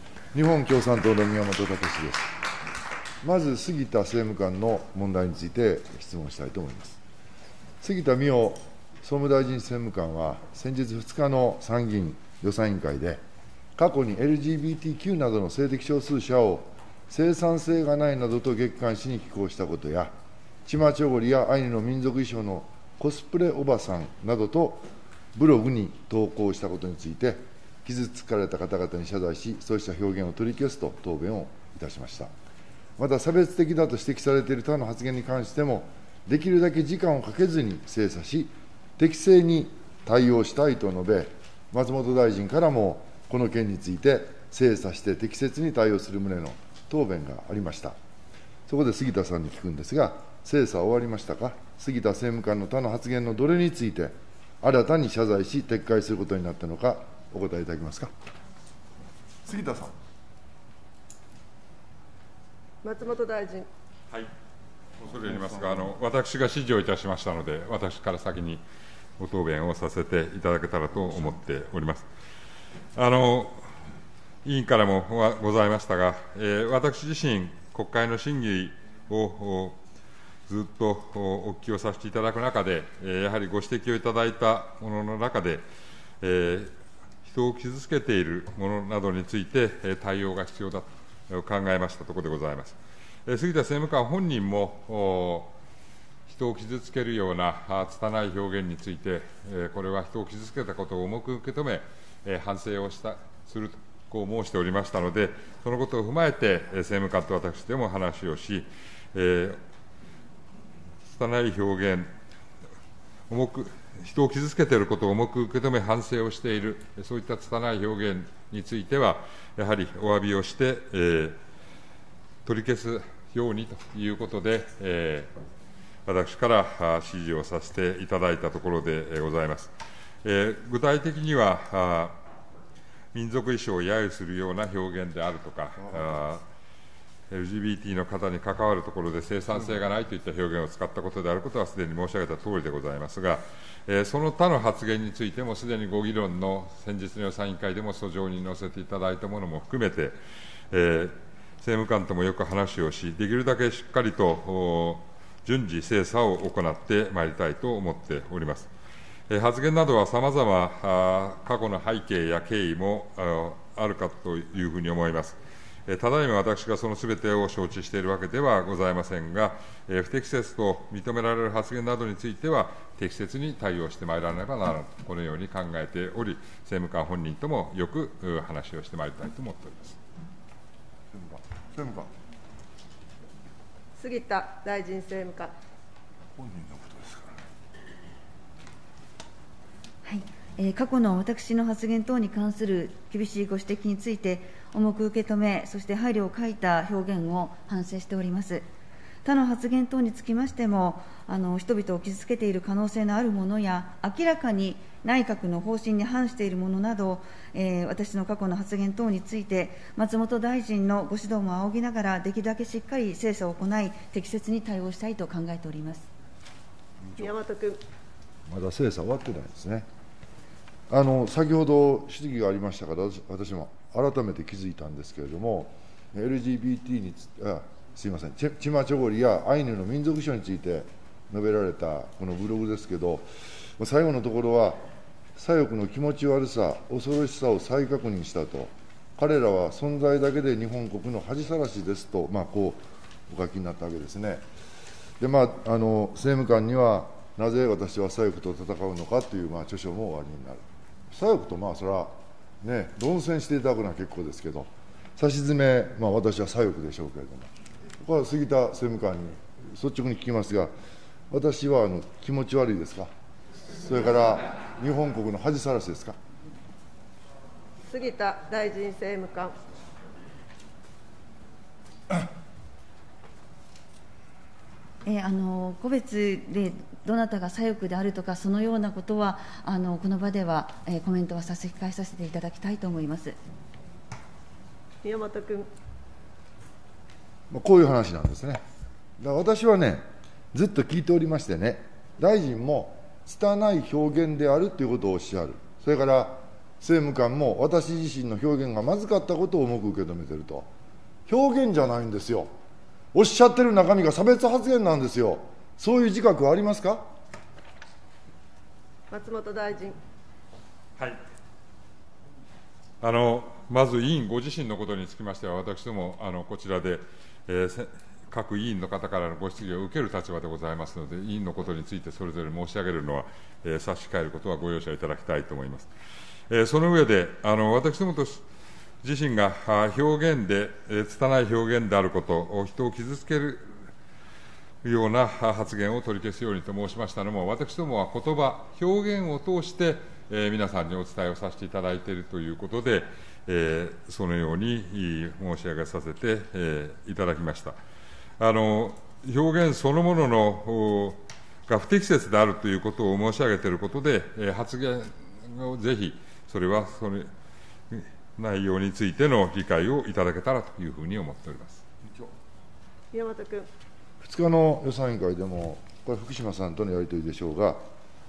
日本共産党の宮本武です。まず杉田政務官の問題について質問したいと思います。杉田水脈総務大臣政務官は、先日2日の参議院予算委員会で、過去に LGBTQ などの性的少数者を生産性がないなどと月刊誌に寄稿したことや、チマチョゴリやアイヌの民族衣装のコスプレおばさんなどとブログに投稿したことについて、傷つかれた方々に謝罪し、そうした表現を取り消すと答弁をいたしました。また、差別的だと指摘されている他の発言に関しても、できるだけ時間をかけずに精査し、適正に対応したいと述べ、松本大臣からもこの件について精査して適切に対応する旨の答弁がありました。そこで杉田さんに聞くんですが、精査終わりましたか、杉田政務官の他の発言のどれについて、新たに謝罪し、撤回することになったのか、お答えいただけますか？杉田さん。松本大臣。はい。恐れ入りますが、あの私が指示をいたしましたので、私から先にご答弁をさせていただけたらと思っております。あの委員からもございましたが、えー、私自身、国会の審議をずっとお聞きをさせていただく中で、やはりご指摘をいただいたものの中で、え、人を傷つけているものなどについて対応が必要だと考えましたところでございます。杉田政務官本人も、人を傷つけるような拙い表現について、これは人を傷つけたことを重く受け止め、反省をしたするとこう申しておりましたので、そのことを踏まえて、政務官と私でも話をし、えー拙い表現、重く、人を傷つけていることを重く受け止め、反省をしている、そういった拙い表現については、やはりお詫びをして、えー、取り消すようにということで、えー、私から指示をさせていただいたところでございます。えー、具体的には、民族衣装を揶揄するような表現であるとか、LGBT の方に関わるところで生産性がないといった表現を使ったことであることはすでに申し上げたとおりでございますが、え、その他の発言についても、すでにご議論の先日の予算委員会でも訴状に載せていただいたものも含めて、え、政務官ともよく話をし、できるだけしっかりと順次精査を行ってまいりたいと思っております。え、発言などはさまざま過去の背景や経緯もあるかというふうに思います。ただいま私がそのすべてを承知しているわけではございませんが、不適切と認められる発言などについては、適切に対応してまいらねばならないと、このように考えており、政務官本人ともよく話をしてまいりたいと思っております政務官杉田大臣政務官。本人のことですからね。はいえ過去の私の発言等に関する厳しいご指摘について、重く受け止め、そして配慮を欠いた表現を反省しております。他の発言等につきましても、あの人々を傷つけている可能性のあるものや、明らかに内閣の方針に反しているものなど、えー、私の過去の発言等について、松本大臣のご指導も仰ぎながら、できるだけしっかり精査を行い、適切に対応したいと考えております宮本君。まだ精査終わってないですね。あの先ほど質疑がありましたから、私も改めて気づいたんですけれども、LGBT につあすみません、チマチョゴリやアイヌの民族衣装について述べられたこのブログですけど、最後のところは、左翼の気持ち悪さ、恐ろしさを再確認したと、彼らは存在だけで日本国の恥さらしですと、まあ、こうお書きになったわけですね。でまあ、あの政務官には、なぜ私は左翼と戦うのかという、まあ、著書もおありになる。左翼とまあそれはね論戦していただくのは結構ですけど差し詰め、まあ、私は左翼でしょうけれどもこれは杉田政務官に率直に聞きますが私はあの気持ち悪いですか？それから日本国の恥さらしですか？杉田大臣政務官。えあの個別でどなたが左翼であるとか、そのようなことは、あのこの場では、えー、コメントは差し控えさせていただきたいと思います。宮本君。こういう話なんですね。だ私はね、ずっと聞いておりましてね、大臣も拙い表現であるということをおっしゃる、それから政務官も私自身の表現がまずかったことを重く受け止めていると、表現じゃないんですよ、おっしゃってる中身が差別発言なんですよ、そういう自覚はありますか？松本大臣。はいあのまず委員ご自身のことにつきましては、私どもあのこちらで、えー、各委員の方からのご質疑を受ける立場でございますので、委員のことについてそれぞれ申し上げるのは、えー、差し控えることはご容赦いただきたいと思います。えー、その上で、あの私どもと自身が表現で、えー、拙い表現であることを、人を傷つけるような発言を取り消すようにと申しましたのも、私どもは言葉、表現を通して、えー、皆さんにお伝えをさせていただいているということで、えー、そのように申し上げさせて、えー、いただきました。あの表現そのもののが不適切であるということを申し上げていることで、えー、発言をぜひ、それはそれ内容についての理解をいただけたらというふうに思っております宮本君。2日の予算委員会でも、これ、福島さんとのやり取りでしょうが、